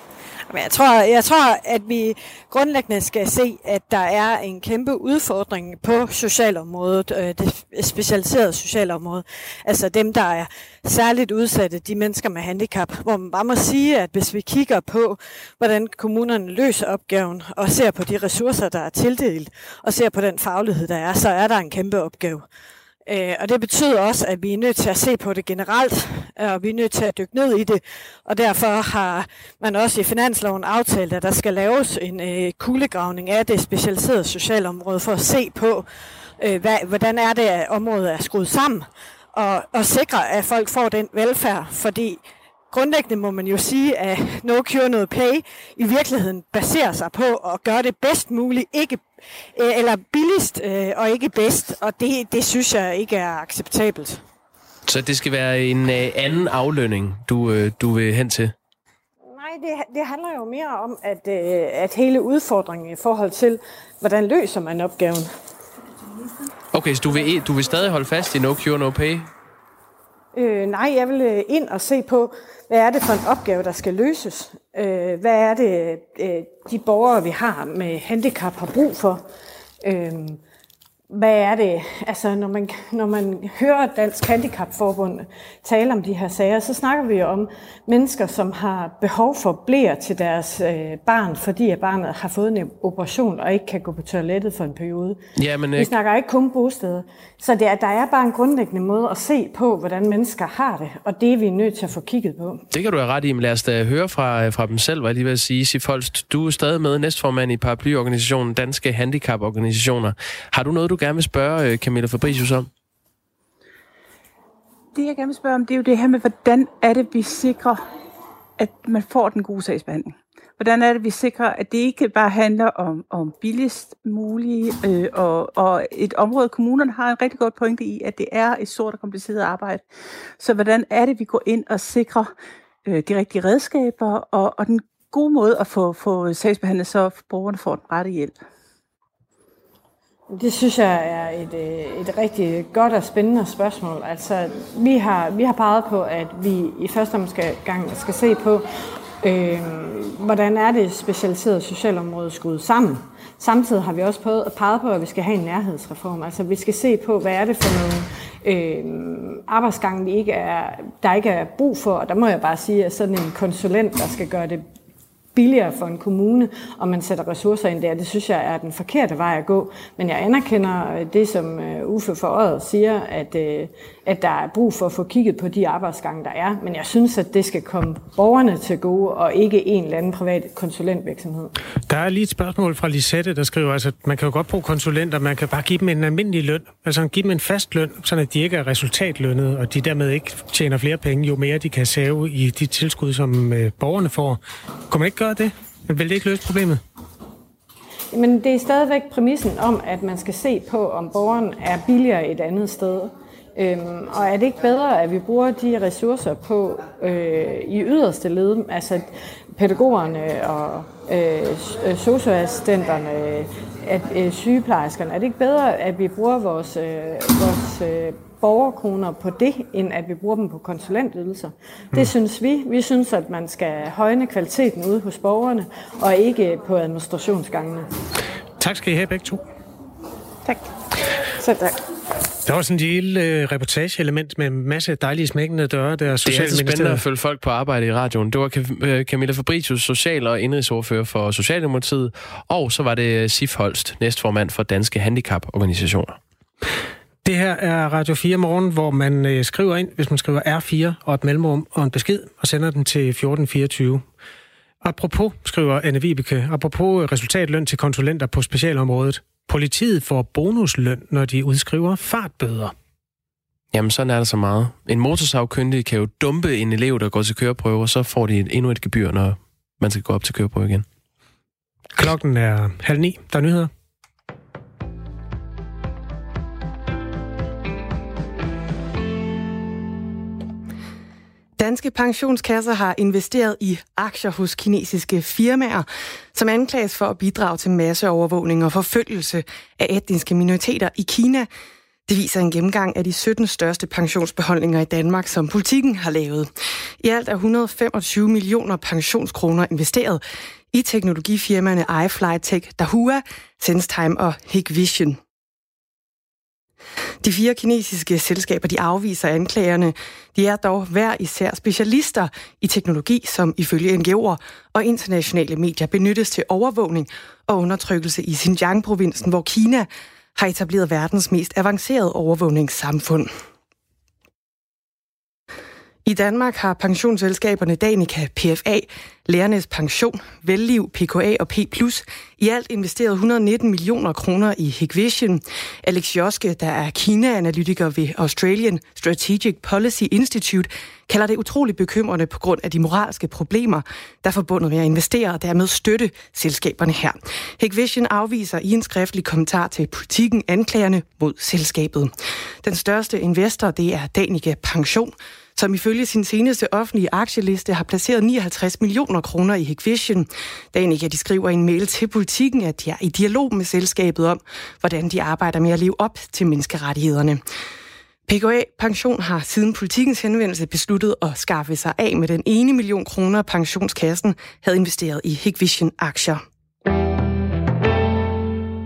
Men jeg tror, jeg tror, at vi grundlæggende skal se, at der er en kæmpe udfordring på socialområdet, øh, det specialiserede socialområde. Altså dem, der er særligt udsatte, de mennesker med handicap, hvor man bare må sige, at hvis vi kigger på, hvordan kommunerne løser opgaven, og ser på de ressourcer, der er tildelt, og ser på den faglighed, der er, så er der en kæmpe opgave. Øh, og det betyder også, at vi er nødt til at se på det generelt, og vi er nødt til at dykke ned i det. Og derfor har man også i finansloven aftalt, at der skal laves en øh, kuglegravning af det specialiserede socialområde for at se på, øh, hvad, hvordan er det, at området er skruet sammen, og, og sikre, at folk får den velfærd, fordi grundlæggende må man jo sige, at no cure, no pay i virkeligheden baserer sig på at gøre det bedst muligt, ikke øh, eller billigst øh, og ikke bedst, og det, det synes jeg ikke er acceptabelt. Så det skal være en øh, anden aflønning, du, øh, du vil hen til? Nej, det, det handler jo mere om, at, øh, at hele udfordringen i forhold til, hvordan løser man opgaven. Okay, så du vil, du vil stadig holde fast i no cure, no pay? Øh, nej, jeg vil ind og se på, hvad er det for en opgave, der skal løses? Øh, hvad er det, øh, de borgere, vi har med handicap, har brug for? Øh, hvad er det, altså når man, når man hører Dansk Handicapforbund tale om de her sager, så snakker vi jo om mennesker, som har behov for blære til deres øh, barn, fordi at barnet har fået en operation og ikke kan gå på toilettet for en periode. Ja, men, vi øh, snakker ikke kun bosteder. Så det er, der er bare en grundlæggende måde at se på, hvordan mennesker har det, og det er vi nødt til at få kigget på. Det kan du have ret i, men lad os da høre fra, fra dem selv, hvad jeg lige vil sige. Sif Holst, du er stadig med næstformand i paraplyorganisationen Danske Handicaporganisationer. Har du noget, du gerne vil spørge øh, Camilla Fabricius om? Det, jeg gerne vil spørge om, det er jo det her med, hvordan er det, vi sikrer, at man får den gode sagsbehandling? Hvordan er det, vi sikrer, at det ikke bare handler om, om billigst mulige, øh, og, og et område, kommunerne har en rigtig godt pointe i, at det er et stort og kompliceret arbejde. Så hvordan er det, vi går ind og sikrer øh, de rigtige redskaber, og, og den gode måde at få, få sagsbehandlet, så borgerne får den rette hjælp? Det synes jeg er et, øh, et rigtig godt og spændende spørgsmål. Altså, vi har, vi har peget på, at vi i første omgang skal se på, øh, hvordan er det specialiserede socialområde skudt sammen. Samtidig har vi også peget på, at vi skal have en nærhedsreform. Altså vi skal se på, hvad er det for nogle øh, arbejdsgange, vi ikke er, der ikke er brug for. Og der må jeg bare sige, at sådan en konsulent, der skal gøre det billigere for en kommune, og man sætter ressourcer ind der. Det synes jeg er den forkerte vej at gå. Men jeg anerkender øh, det, som øh, Uffe for siger, at, øh, at der er brug for at få kigget på de arbejdsgange, der er. Men jeg synes, at det skal komme borgerne til gode, og ikke en eller anden privat konsulentvirksomhed. Der er lige et spørgsmål fra Lisette, der skriver, altså, at man kan jo godt bruge konsulenter, man kan bare give dem en almindelig løn. Altså give dem en fast løn, så de ikke er resultatlønnet, og de dermed ikke tjener flere penge, jo mere de kan save i de tilskud, som øh, borgerne får. Kunne man ikke gøre det? Vil det ikke løse problemet? Men det er stadigvæk præmissen om, at man skal se på, om borgeren er billigere et andet sted. Øhm, og er det ikke bedre, at vi bruger de ressourcer på øh, i yderste led, altså pædagogerne og øh, socioassistenterne, at øh, sygeplejerskerne, er det ikke bedre, at vi bruger vores, øh, vores øh, borgerkroner på det, end at vi bruger dem på konsulentydelser. Det synes vi. Vi synes, at man skal højne kvaliteten ude hos borgerne, og ikke på administrationsgangene. Tak skal I have begge to. Tak. Så tak. Der var sådan en lille øh, reportageelement med en masse dejlige smækkende døre, der Det er spændende at følge folk på arbejde i radioen. Det var øh, Camilla Fabricius, social- og indrigsordfører for Socialdemokratiet, og så var det Sif Holst, næstformand for Danske Handicaporganisationer. Det her er Radio 4 morgen, hvor man øh, skriver ind, hvis man skriver R4 og et mellemrum og en besked, og sender den til 1424. Apropos, skriver Anne Vibeke, apropos resultatløn til konsulenter på specialområdet. Politiet får bonusløn, når de udskriver fartbøder. Jamen, sådan er der så meget. En motorsavkyndig kan jo dumpe en elev, der går til køreprøve, og så får de endnu et gebyr, når man skal gå op til køreprøve igen. Klokken er halv ni. Der er nyheder. Danske pensionskasser har investeret i aktier hos kinesiske firmaer, som anklages for at bidrage til masseovervågning og forfølgelse af etniske minoriteter i Kina. Det viser en gennemgang af de 17 største pensionsbeholdninger i Danmark, som politikken har lavet. I alt er 125 millioner pensionskroner investeret i teknologifirmaerne iFlyTech, Dahua, SenseTime og Hikvision. De fire kinesiske selskaber de afviser anklagerne. De er dog hver især specialister i teknologi, som ifølge NGO'er og internationale medier benyttes til overvågning og undertrykkelse i Xinjiang-provinsen, hvor Kina har etableret verdens mest avancerede overvågningssamfund. I Danmark har pensionsselskaberne Danica, PFA, Lærernes Pension, Velliv, PKA og P+, i alt investeret 119 millioner kroner i Hikvision. Alex Joske, der er Kina-analytiker ved Australian Strategic Policy Institute, kalder det utroligt bekymrende på grund af de moralske problemer, der er forbundet med at investere og dermed støtte selskaberne her. Hikvision afviser i en skriftlig kommentar til politikken anklagerne mod selskabet. Den største investor, det er Danica Pension, som ifølge sin seneste offentlige aktieliste har placeret 59 millioner kroner i Hikvision. Danica de skriver i en mail til politikken, at de er i dialog med selskabet om, hvordan de arbejder med at leve op til menneskerettighederne. PKA Pension har siden politikens henvendelse besluttet at skaffe sig af med den ene million kroner, pensionskassen havde investeret i Hikvision-aktier.